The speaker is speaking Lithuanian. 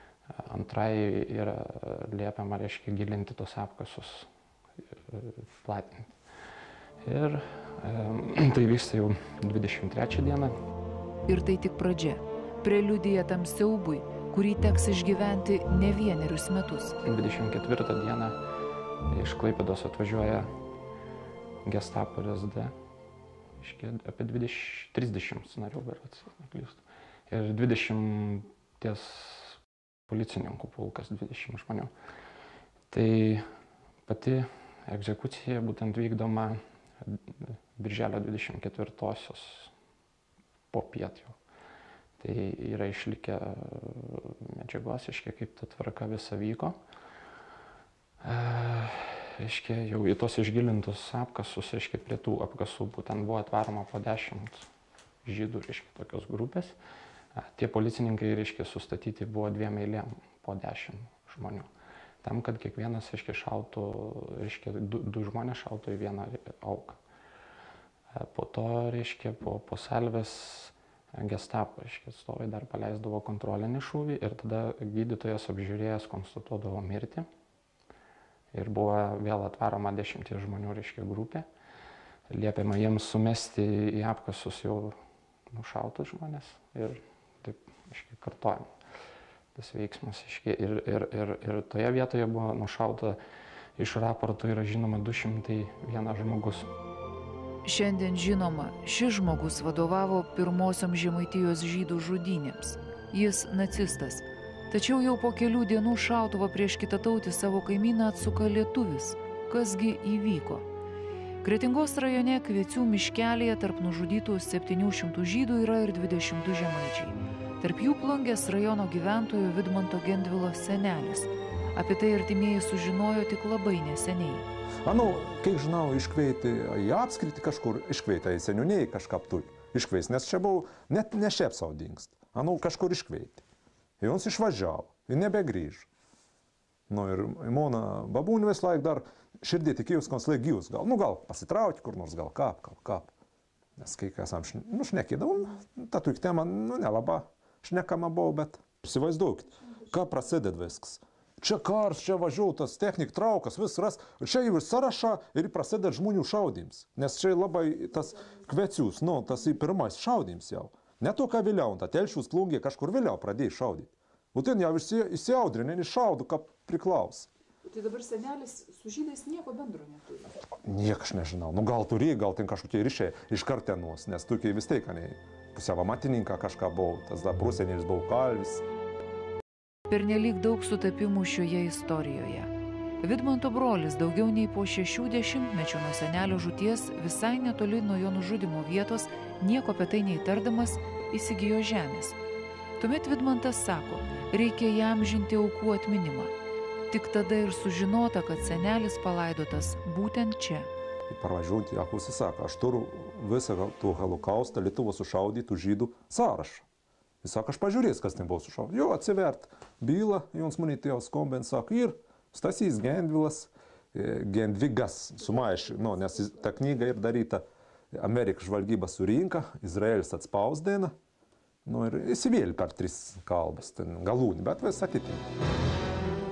Antrai yra liepiama, reiškia, gilinti tos apkasus, platinti. Ir e, tai vyksta jau 23 dieną. Ir tai tik pradžia. Preliudija tam siaubui, kurį teks išgyventi ne vienerius metus. 24 dieną iš Klaipėdos atvažiuoja Gestapo RSD. Apie 20, 30 narių, berots, neklystu. Ir 20 ties policininkų pulkas, 20 žmonių. Tai pati egzekucija būtent vykdoma birželio 24-osios po pietų. Tai yra išlikę medžiagos, iškia kaip ta tvarka visa vyko. E, reiškia, jau į tos išgilintus apkasus, reiškia, prie tų apkasų būtent buvo atvaroma po dešimt žydų, reiškia, tokios grupės. E, tie policininkai, reiškia, sustatyti buvo dviem eilėm po dešimt žmonių tam, kad kiekvienas, reiškia, šautų, reiškia, du, du žmonės šautų į vieną auką. Po to, reiškia, po, po salvės gestapo, reiškia, atstovai dar paleisdavo kontrolinį šūvį ir tada gydytojas apžiūrėjęs konstatuodavo mirtį. Ir buvo vėl atvaroma dešimties žmonių, reiškia, grupė. Liepiama jiems sumesti į apkasus jau nušautus žmonės ir reiškia, kartojama tas veiksmas. Ir, ir, ir, ir toje vietoje buvo nušauta iš raporto yra žinoma 201 žmogus. Šiandien žinoma, šis žmogus vadovavo pirmosiom žemaitijos žydų žudynėms. Jis nacistas. Tačiau jau po kelių dienų šautuvo prieš kitą tautį savo kaimyną atsuka lietuvis. Kasgi įvyko? Kretingos rajone Kviecių miškelėje tarp nužudytų 700 žydų yra ir 22 žemaičiai. Tarp jų plungės rajono gyventojo Vidmanto Gendvilo senelis. Apie tai artimieji sužinojo tik labai neseniai. Anu, kiek žinau, iškveiti į apskritį kažkur, iškveiti į seniūniai kažkap turi. Iškveis, nes čia buvo net ne šiaip savo dingst. Anu, kažkur iškveiti. Ir jis išvažiavo, ir nebegrįžo. Nu ir Mona babūnė vis laik dar širdį tikėjus, kad laik gyvus gal. Nu gal pasitraukti kur nors, gal kap, gal kap. Nes kai kas am, nu šnekėdavom, ta tuk tema, nu nelaba šnekama buvo, bet įsivaizduokit, ką prasideda viskas. Čia kars, čia važiuotas, technik traukas, vis ras, čia jau ir sąrašą ir prasideda žmonių šaudyms. Nes čia labai tas kvecius, nu, tas į pirmais šaudyms jau. Ne to, ką vėliau, ta telšius plungė kažkur vėliau pradėjo šaudyti. Būtent jau įsiaudrinė, iššaudo, ką priklausė. Tai dabar senelis su žydais nieko bendro neturi. Niekas nežinau. Nu gal turi, gal ten kažkokie ryšiai iš kartenos, nes tu vis tiek, ne, pusiau amatininką kažką buvau, tas da prosenelis buvo kalvis. Pernelyg daug sutapimų šioje istorijoje. Vidmanto brolis daugiau nei po šešių dešimtmečių nuo senelio žuties visai netoli nuo jo nužudimo vietos, nieko apie tai neįtardamas, įsigijo žemės. Tuomet Vidmantas sako, reikia jam žinti aukų atminimą. Tik tada ir sužinota, kad senelis palaidotas būtent čia. Parvažiuoti, Akus sako, aš turiu visą to holokaustą Lietuvos sušaudytų žydų sąrašą. Jis sako, aš pažiūrės, kas ten buvo sušaudyta. Jo, atsivert bylą, Jons Munietijos komben sako, ir Stasys Gendvilas, e, Gendvigas sumaiš, nu, nes ta knyga ir daryta Amerikos žvalgyba surinka, Izraelis atspausdina, nu, ir įsivėlė per tris kalbas, ten galūnį, bet visą kitą.